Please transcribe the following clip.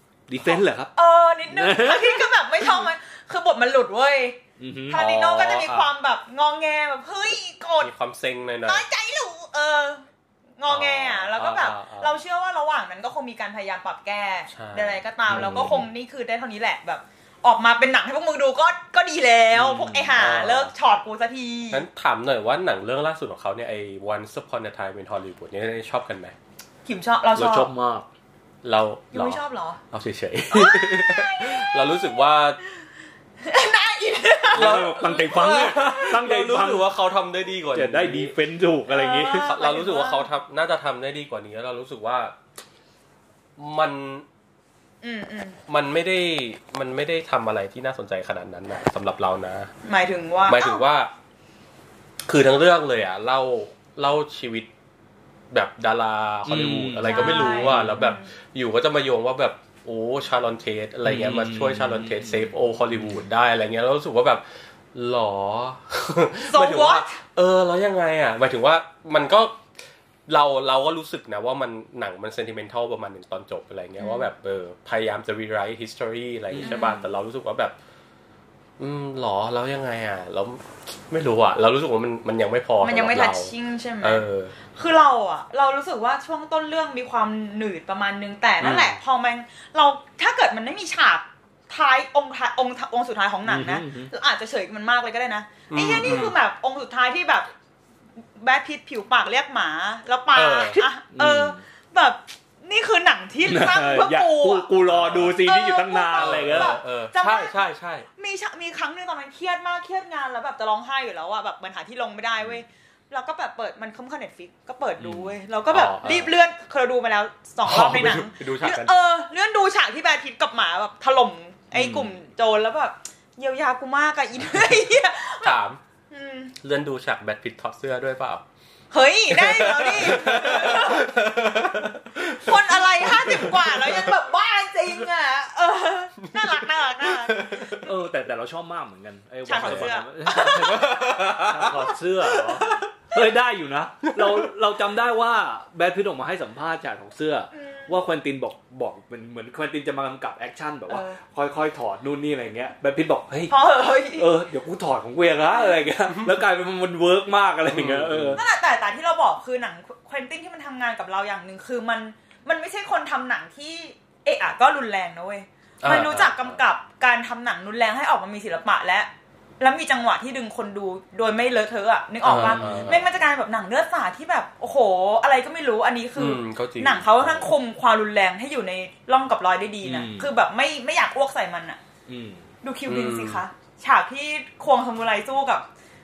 ดีเฟนส์เหรอครับ เออนิดนึง บางทีก็แบบไม่ชอบมันคือบทมันหลุดเว้ย อือฮึ ทาริโน อ๋อ ก็จะมีความแบบงองแงแบบเฮ้ยโกรธ มีความเซ็งหน่อย น้อยใจหรูเอองอแงอ่ะแล้วก็แบบ อ๋ออ๋ออ๋อ เราเชื่อว่าระหว่างนั้นก็คงมีการพยายามปรับแก้ ใช่ ใดๆก็ตาม อืม แล้วก็คงนี่คือได้เท่านี้แหละแบบ ออกมาเป็นหนังให้พวกมึงดูก็ก็ดีแล้วพวกไอ้ห่า อ่า เลิกช็อตกูสักที ๆงั้นถามหน่อยว่าหนังเรื่องล่าสุดของเขาเนี่ยไอ้ Once Upon a Time in Hollywood เนี่ยชอบกันไหม ขิมชอบเราช เราช อ อ บบ มาก เรา ยูไม่ชอบเหรอ เราเฉยๆ เรารู้สึกว่า น่าอิน เรา ตั้งใจฟังเลยตั้งใจ เรารู้ ฟัง สึกว่าเขาทำได้ดีกว่านี้ จะได้ดีเฟนส์ถูกอะไรอย่างงี้ เขาเรารู้สึกว่าเขาทำน่าจะทำได้ดีกว่านี้ เรารู้สึกว่ามัน อืมอืม มันไม่ได้มันไม่ได้ทำอะไรที่น่าสนใจขนาดนั้นนะสำหรับเรานะ หมายถึงว่า หมายถึงว่า คือทั้งเรื่องเลยอ่ะเล่าเล่าชีวิตแบบดาราฮอลลีวูด อืม อะไรก็ไม่รู้อ่ะแล้วแบบอยู่ก็จะมาโยงว่าแบบโอ้ชาลอนเทสอะไรเงี้ย อืม มาช่วยชาลอนเทสเซฟโอฮอลลีวูดได้อะไรเงี้ยแล้วรู้สึกว่าแบบหรอ โซ หมายถึง วอ ว่า ต เออแล้วยังไงอ่ะหมายถึงว่ามันก็เราเราก็รู้สึกนะว่ามันหนังมันเซนติเมนทัลประมาณหนึ่งตอนจบอะไรเงี้ยว่าแบบเออพยายามจะรีไรท์ฮิสตอรีอะไรอย่างเงี้ยใช่ป่ะแต่เรารู้สึกว่าแบบ อืมหรอแล้วยังไงอ่ะเราไม่รู้อ่ะ เรารู้สึกว่ามันมันยังไม่พอ มันยังไม่ สำห ทั รับ ช เรา ชิ่งใช่ไหม เออ คือเราอะเรารู้สึกว่าช่วงต้นเรื่องมีความหนืดประมาณนึงแต่นั่นแหละ อืม พอมันเราถ้าเกิดมันไม่มีฉากท้ายองค์ท้ายองค์องค์สุดท้ายของหนังนะ อือฮึอือฮึ เราอาจจะเฉยกับมันมากเลยก็ได้นะไอ้เนี่ยนี่คือแบบองค์สุดท้ายที่แบบแบทพิทผิวปากเรียกหมา แล้วปลาอ่ะเออ แบบนี่คือหนังที่สร้างเพื่อ อยาก กู กู อะ กูรอดูซีนที่อยู่ตั้งนานอะไรเงี้ย เออเออ จำได้ ใช่ใช่ใช่ มีฉะมีครั้งหนึ่งตอนนั้นเครียดมากเครียดงานแล้วแบบจะร้องไห้อยู่แล้วอะแบบมันหาที่ลงไม่ได้เว้ยเราก็แบบเปิดมันคุ้มค่าเน็ตฟิกก็เปิดดูเว้ยเราก็แบบ อ๋อเออ รีบเลื่อนคือเราดูมาแล้วสองรอบ อ๋อ ในหนัง ไปดูฉากนั้น เออเลื่อนดูฉากที่แบทพิทกับหมาแบบถล่มไอ้กลุ่มโจรแล้วแบบเยียวยากูมากอะอี เหี้ย ถาม อืม เลื่อนดูฉากแบทพิทถอดเสื้อด้วยเปล่า เฮ้ยได้แล้ว นี่ คนอะไรห้าสิบกว่าแล้วยังแบบบ้าจริงอะเออน่ารักน่ารักน่ารัก เออแต่แต่เราชอบมากเหมือนกันไอ้ ฉากถอดเสื้อ ฉ ากถอดเสื้อเหรอเฮ้ยได้อยู่นะ เราเราจำได้ว่าแบทพิทออกมาให้สัมภาษณ์ฉากถอดเสื้ออว่าควินตินบอกบอกเหมือนเหมือนควินตินจะมากำกับแอคชั่นแบบว่าค่อยๆถอดนู่นนี่อะไรเงี้ยแบทพิทบอกเฮ้ย พอเหอะเฮ้ย เออเดี๋ยวกูถอดของเวียนะอะไรเงี้ยแล้วกลายเป็นมันเวิร์กมากอะไรเงี้ยเออ นั่นแหละแต่แต่ที่เราบอกคือหนังควินตินที่มันทำงานกับเราอย่างหนึ่งคือมันมันไม่ใช่คนทำหนังที่เอะอะก็รุนแรงนะเว้ย อ่ามั มันรู้จักกำกับการทำหนังรุนแรงให้ออกมามีศิลปะและ แล้วมีจังหวะที่ดึงคนดูโดยไม่เลอะเทอะอะนึกออกปะ อ่าอ่าอ่า ไม่งมันจะกลายเป็นแบบหนังเลือดสาดที่แบบโอ้โห อะไรก็ไม่รู้อันนี้คือ อื อ มก็จริง หนังเขาทั้งคุมความรุนแรงให้อยู่ในร่องกับรอยได้ดีนะ อืม คือแบบไม่ไม่อยากอ้วกใส่มันอะ อืม ดูคิวบิน อืม สิคะฉากที่ควงทำอะไรสู้กับ